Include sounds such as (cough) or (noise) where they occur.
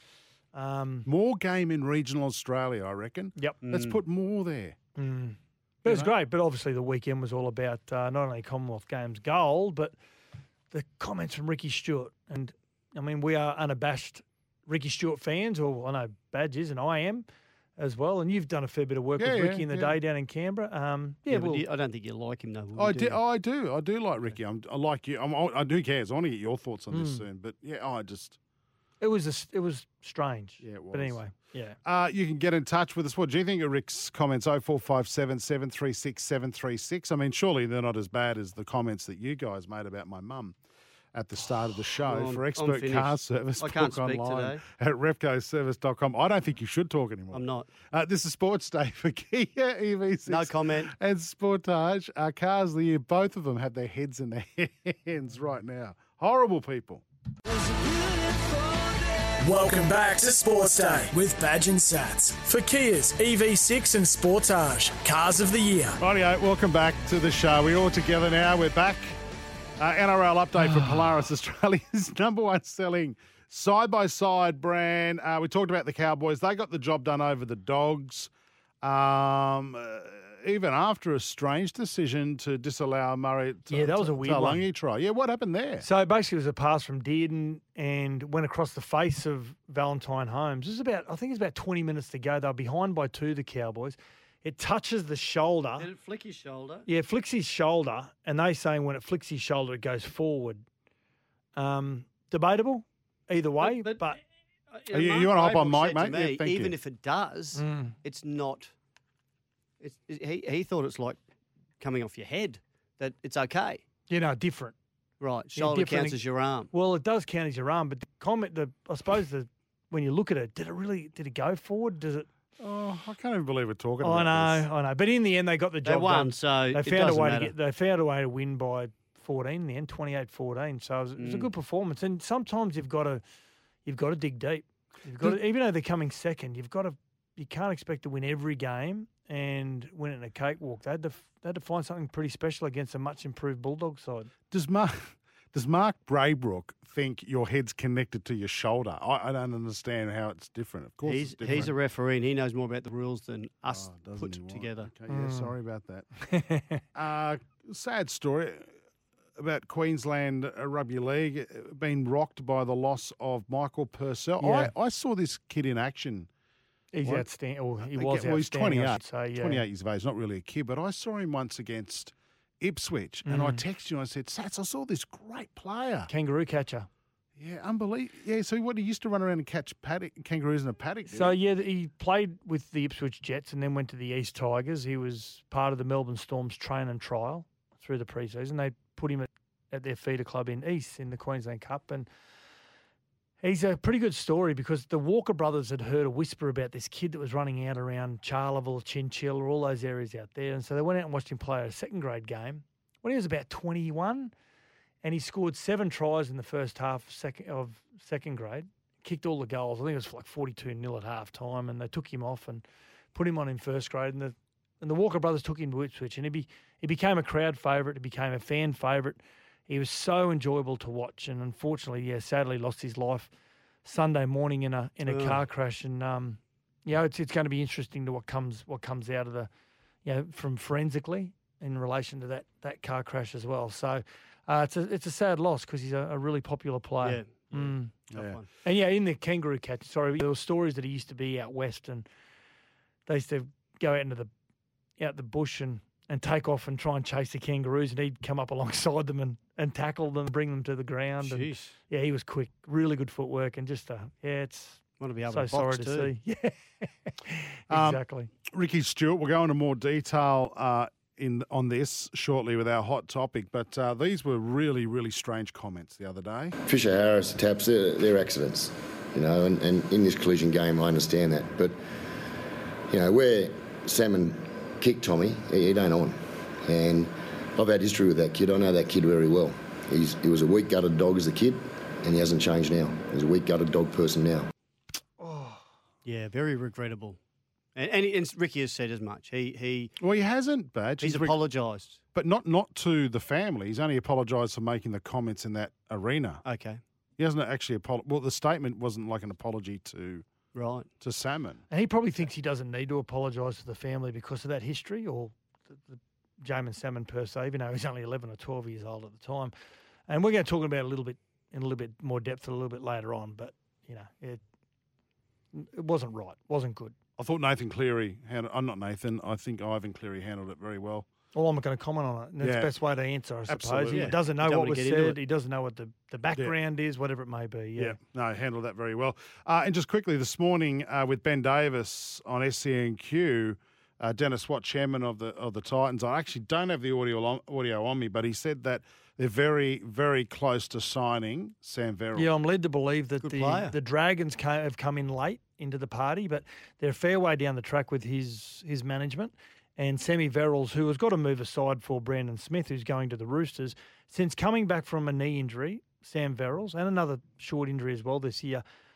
um, more game in regional Australia, I reckon. yep. Let's put more there. Mm. But it was great. But obviously, the weekend was all about uh, not only Commonwealth Games gold, but the comments from Ricky Stewart. And I mean, we are unabashed Ricky Stewart fans, or I know Badge is, and I am as well. And you've done a fair bit of work Yeah, with yeah, Ricky in the yeah. day down in Canberra. Um, yeah, Yeah, but well, you- I don't think you like him though. would I you, do, you? I do, I do like Ricky. I'm, I like you. I'm, I I do care. So I want to get your thoughts on this soon. But yeah, I just it was a s it was strange. Yeah, it was. But anyway, yeah. Uh, you can get in touch with us. What do you think of Rick's comments? Oh, 0457 736 736. I mean, surely they're not as bad as the comments that you guys made about my mum at the start of the show Well, I'm- for I'm expert finished. car service. I can't book speak online today. at repcoservice.com. I don't think you should talk anymore. I'm not. Uh, this is Sports Day for (laughs) Kia EV6. No comment. And Sportage. Our cars of the year, both of them have their heads in their (laughs) hands right now. Horrible people. Welcome back to Sports Day with Badge and Sats for Kia's EV6 and Sportage Cars of the Year. Rightio, welcome back to the show. We're all together now. We're back. Uh, NRL update Ah. for Polaris, Australia's (laughs) number one selling side by side brand. Uh, we talked about the Cowboys. They got the job done over the Dogs. Um, uh, even after a strange decision to disallow Murray. To, Yeah, that was a to- weird to one. Lungi try. Yeah, what happened there? So basically, it was a pass from Dearden and went across the face of Valentine Holmes. It was about, I think it was about 20 minutes to go. They were behind by two, the Cowboys. It touches the shoulder. Did it flick his shoulder? Yeah, it flicks his shoulder, and they saying when it flicks his shoulder, it goes forward. Um, debatable, either way, but, but- Uh, Are Oh, you- you wanna hop on Mike, mate? Yeah, thank even you. if it does, Mm. it's not. It's, it- he, he thought it's like coming off your head, that it's okay. you know, different. Right. Shoulder different counts ag- as your arm. Well, it does count as your arm, but the comment, the I suppose the when you look at it, did it really did it go forward? Does it? Oh, I can't even believe we're talking Oh, I know, about this. I know. But in the end, they got the job They won, done. so They it found a doesn't way matter. to get. They found a way to win by 14 in the end, 28-14. So it was, it Mm. was a good performance. And sometimes you've got to, you've got to dig deep. You've got to, even though they're coming second, you've got to. You can't expect to win every game and win it in a cakewalk. They had to. f- They had to find something pretty special against a much improved Bulldog (laughs) side. Does Mark (laughs) does Mark Braybrook think your head's connected to your shoulder? I, I don't understand how it's different. Of course, He's, it's he's a different. referee and he knows more about the rules than us Oh, doesn't put he, right. together. Okay, yeah, sorry about that. uh, sad story about Queensland uh, Rugby League uh, being rocked by the loss of Michael Purcell. Yeah. I, I saw this kid in action. He's What? outstanding. Well, he Again, was well, he's outstanding. 28, I should say, yeah. 28 years of age, not really a kid, but I saw him once against Ipswich and Hmm. I texted you and I said, Sats, I saw this great player. Kangaroo catcher. Yeah, unbelievable. Yeah, so what, he used to run around and catch paddock, kangaroos in a paddock. did So he? yeah, th- he played with the Ipswich Jets and then went to the East Tigers. He was part of the Melbourne Storm's train and trial through the preseason. They put him at, at their feeder club in East in the Queensland Cup, and he's a pretty good story because the Walker brothers had heard a whisper about this kid that was running out around Charleville, Chinchilla, all those areas out there, and so they went out and watched him play a second grade game when he was about twenty-one, and he scored seven tries in the first half of second, of second grade kicked all the goals. I think it was like 42 nil at half time, and they took him off and put him on in first grade. And the and the Walker brothers took him to Ipswich, and he be, he became a crowd favourite. He became a fan favourite. He was so enjoyable to watch, and unfortunately, yeah, sadly, lost his life Sunday morning in a in a car crash. And um, you know, it's it's going to be interesting to what comes what comes out of the you know from forensically in relation to that that car crash as well. So. Uh, it's a it's a sad loss because he's a, a really popular player. Yeah. Mm. Tough one. And yeah, in the kangaroo catch, sorry, there were stories that he used to be out west and they used to go out into the out the bush and, and take off and try and chase the kangaroos and he'd come up (laughs) alongside them and, and tackle them, bring them to the ground. And Jeez. yeah, he was quick, really good footwork and just uh yeah, it's Want to be able so to sorry box to too. see. (laughs) Yeah. Um, exactly. Ricky Stewart. We'll go into more detail uh, in on this shortly with our hot topic, but uh, these were really, really strange comments the other day. Fisher Harris taps, they're, they're accidents, you know, and, and in this collision game, I understand that. But, you know, where Salmon kicked Tommy, he, he don't on. And I've had history with that kid. I know that kid very well. He's, he was a weak gutted dog as a kid, and he hasn't changed now. He's a weak gutted dog person now. Yeah, very regrettable. And, and, and Ricky has said as much. He he Well, he hasn't, Badge. he's rec- apologised. but not not to the family. He's only apologised for making the comments in that arena. Okay, He hasn't actually apologized. Well, the statement wasn't like an apology to right. to Salmon. And he probably thinks he doesn't need to apologise to the family because of that history or the, the Jamin Salmon per se, even though he's only 11 or 12 years old at the time. And we're going to talk about it a little bit in a little bit more depth a little bit later on, but you know, it it wasn't right, wasn't good. I thought Nathan Cleary handled. I'm not Nathan. I think Ivan Cleary handled it very well. Well, I'm not going to comment on it. And it's Yeah. the best way to answer, I suppose. Absolutely. He Yeah. doesn't know Don't what wanna was get into said. it. He doesn't know what the, the background is, whatever it may be. Yeah. Yeah, no, handled that very well. Uh, and just quickly this morning uh, with Ben Davis on SCNQ, uh, Dennis Watt, chairman of the of the Titans. I actually don't have the audio on, audio on me, but he said that they're very very close to signing Sam Verrill. Yeah, I'm led to believe that Good the, player. the Dragons ca- have come in late into the party, but they're a fair way down the track with his his management. And Sammy Verrills, who has got to move aside for Brandon Smith, who's going to the Roosters, since coming back from a knee injury, Sam Verrills, and another short injury as well this year,